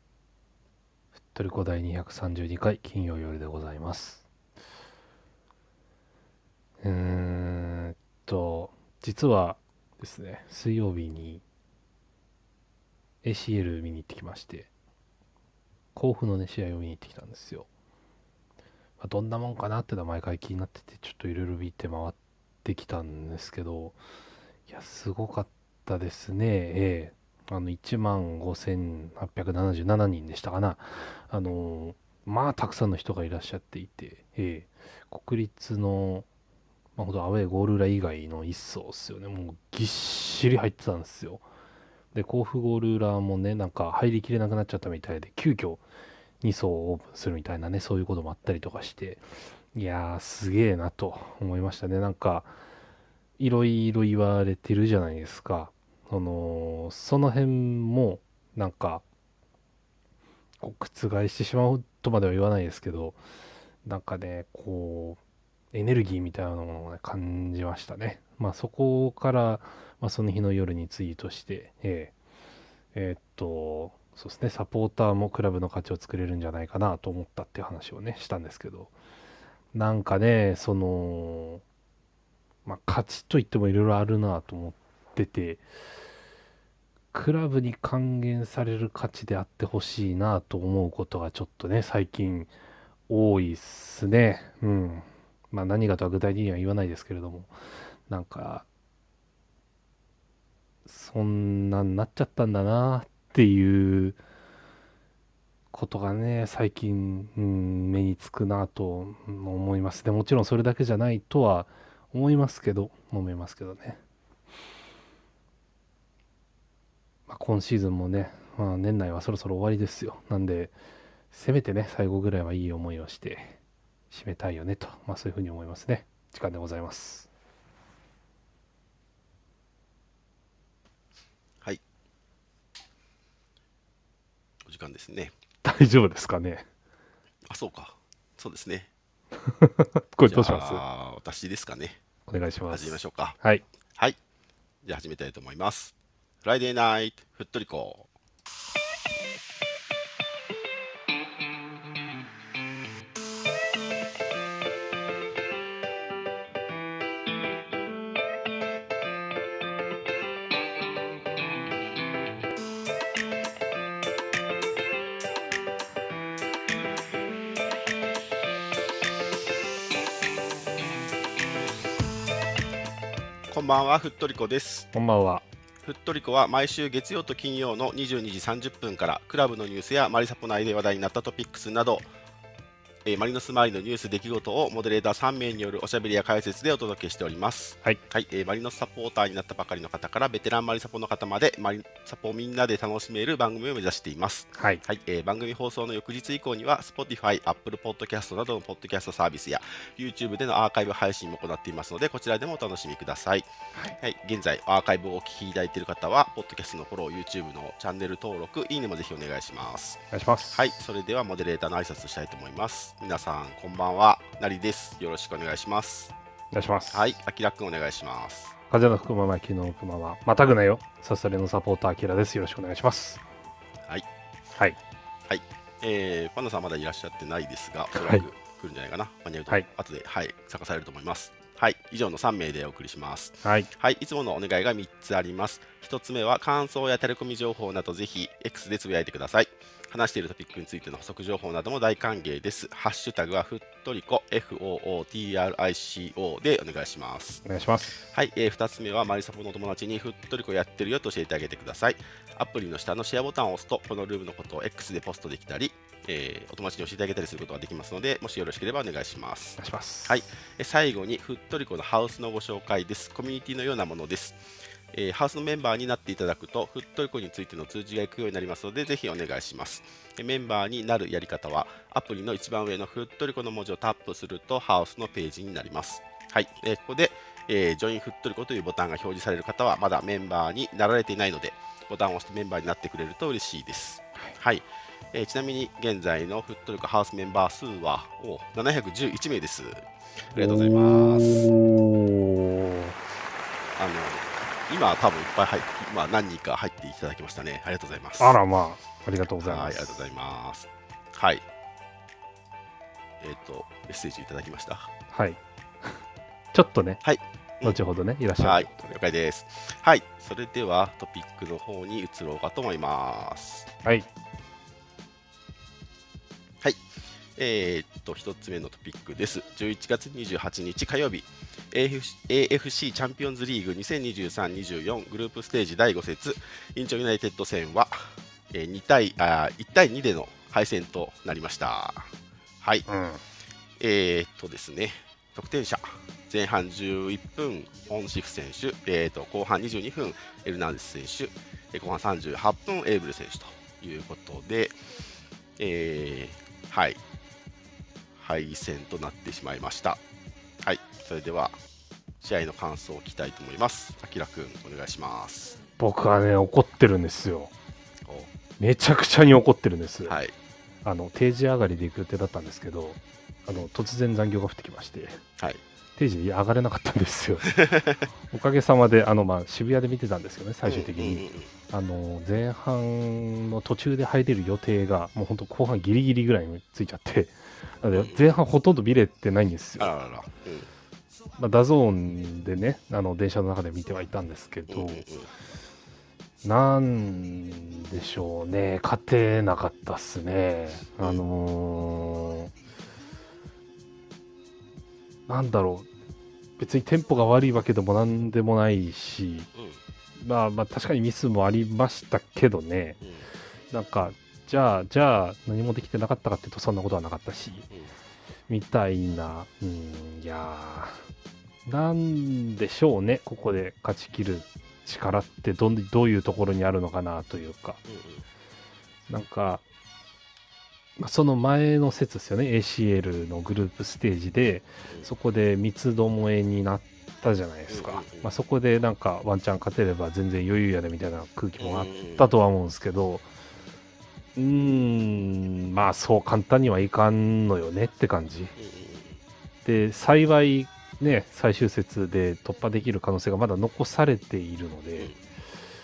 ふっとりこ第232回金曜夜でございます。うーんと、実はですね、水曜日に ACL 見に行ってきまして、甲府のね、試合を見に行ってきたんですよ。まあどんなもんかなってのは毎回気になってて、ちょっといろいろ見て回ってきたんですけど、いや、すごかったですね。ええあの1万5877人でしたかな。あのまあたくさんの人がいらっしゃっていて、ええ国立の、まあ、ほんとアウェーゴール裏以外の一層ですよね。もうぎっしり入ってたんですよ。で、甲府ゴール裏もね、なんか入りきれなくなっちゃったみたいで、急遽2層オープンするみたいなね、そういうこともあったりとかして、いやー、すげえなと思いましたね。なんか、いろいろ言われてるじゃないですか。そのその辺もなんかこう覆してしまうとまでは言わないですけどなんかねこうエネルギーみたいなものを、ね、感じましたねまあそこから、まあ、その日の夜にツイートしてえええーっとそうですねサポーターもクラブの価値を作れるんじゃないかなと思ったっていう話をねしたんですけどなんかねそのまあ価値といってもいろいろあるなと思っててクラブに還元される価値であってほしいなと思うことがちょっとね最近多いっすねうんまあ何がとは具体的には言わないですけれどもなんかそんなんなっちゃったんだなっていうことがね最近、うん、目につくなとうん思いますでもちろんそれだけじゃないとは思いますけど思いますけどねまあ、今シーズンもね、まあ、年内はそろそろ終わりですよ。なんで、せめてね、最後ぐらいはいい思いをして、締めたいよねと、まあ、そういうふうに思いますね。時間でございます。お時間ですね。大丈夫ですかね。あ、そうか。そうですね。これどうしまじゃすあ私ですかね。お願いします。始めましょうか。はい。はい。じゃあ始めたいと思います。フライデーナイト、ふっとりこ。こんばんは、ふっとりこです。こんばんは。ふっとりこは毎週月曜と金曜の22時30分からクラブのニュースやマリサポ内で話題になったトピックスなど、えーマリノス周りのニュース出来事をモデレーター3名によるおしゃべりや解説でお届けしております。はい、えーマリノスサポーターになったばかりの方からベテランマリサポの方までマリサポみんなで楽しめる番組を目指しています。はい。はい、えー番組放送の翌日以降には Spotify、Apple Podcast などのポッドキャストサービスや YouTube でのアーカイブ配信も行っていますのでこちらでもお楽しみください、はいはい、現在アーカイブをお聞きいただいている方はポッドキャストのフォロー YouTube のチャンネル登録いいねもぜひお願いしますお願いします。はいそれではモデレーターの挨拶したいと思います皆さんこんばんはなりですよろしくお願いしますお願いします。はいあきらくんお願いします風の吹くまま、昨日のくまま。またぐなよ。さされのサポーター、アキラです。よろしくお願いします。はい。はい。えー、パンダさんまだいらっしゃってないですが、おそらはいく来るんじゃないかな、間に合うと、はい後で、はい、探されると思います。はい、以上の3名でお送りします。はい。はい、いつものお願いが3つあります。1つ目は感想やタレコミ情報などぜひ X でつぶやいてください。話しているトピックについての補足情報なども大歓迎です。ハッシュタグはふっとりこ FOOTRICO でお願いします。お願いします。はい、えー、2つ目はマリサポの友達にふっとりこやってるよと教えてあげてください。アプリの下のシェアボタンを押すと、このルームのことを X でポストできたり、えーお友達に教えてあげたりすることができますので、もしよろしければお願いしまおす。願いします。はい。えー最後に、ふっとりこのハウスのご紹介です。コミュニティのようなものです。えーハウスのメンバーになっていただくと、ふっとりこについての通知がいくようになりますので、ぜひお願いします。えーメンバーになるやり方は、アプリの一番上のふっとりこの文字をタップすると、ハウスのページになります。はい、えーここで、えージョインフットリコというボタンが表示される方はまだメンバーになられていないのでボタンを押してメンバーになってくれると嬉しいです、はいえーちなみに現在のフットリコハウスメンバー数はお711名ですありがとうございますおーあの今は多分いっぱい入って、まあ、何人か入っていただきましたね。ありがとうございます。あらまあ、ありがとうございはい、あまりがとうごす。ざいます。はい。えっ、と、メッセージいただきました。はい。 ちょっとね、はい後ほどね、いらっしゃはいる。、了解です。はい、それではトピックの方に移ろうかと思います。はい。えーっと、1つ目のトピックです。11月28日火曜日、AFC, AFC チャンピオンズリーグ2023-24グループステージ第5節、インチョンユナイテッド戦は、えー2対あー1対2での敗戦となりました。はい、うん。えーっとですね、得点者、前半11分、オンシフ選手、えーっと後半22分、エルナンデス選手、えー後半38分、エーブル選手ということで、えーはい、敗戦となってしまいました。はい、それでは、試合の感想を聞きたいと思います。あきらくん、お願いします。僕はね、怒ってるんですよ。おめちゃくちゃに怒ってるんです。はい、あの定時上がりで行く予定だったんですけどあの突然残業が降ってきましてはい、定時に上がれなかったんです よおかげさまであの、まあ、渋谷で見てたんですけどね最終的に、うんうんうんあの前半の途中で入れる予定がもう本当後半ギリギリぐらいについちゃってなので前半ほとんど見れてないんですあよ、ららら、うんまあ、ダゾーンでねあの電車の中で見てはいたんですけうんどうんうんなんでしょうね、勝てなかったっすね。あのーなんだろう、別にテンポが悪いわけでもなんでもないし、うんまあまあ確かにミスもありましたけどね、うんなんか、じゃあ、じゃあ何もできてなかったかっていうとそんなことはなかったし、うんみたいな、うん、いやーなんでしょうね、ここで勝ち切る力ってどんどういうところにあるのかなというか、うんうんなんか、まあその前の説ですよね、ACL のグループステージで、そこで三つどもえになったじゃないですうんうかんうん、まあ、そこでなんかワンチャン勝てれば全然余裕やでみたいな空気もあっだたとは思うんですけど、うーん、まあそう簡単にはいかんのよねって感じ。で幸いね最終節で突破できる可能性がまだ残されているので、うん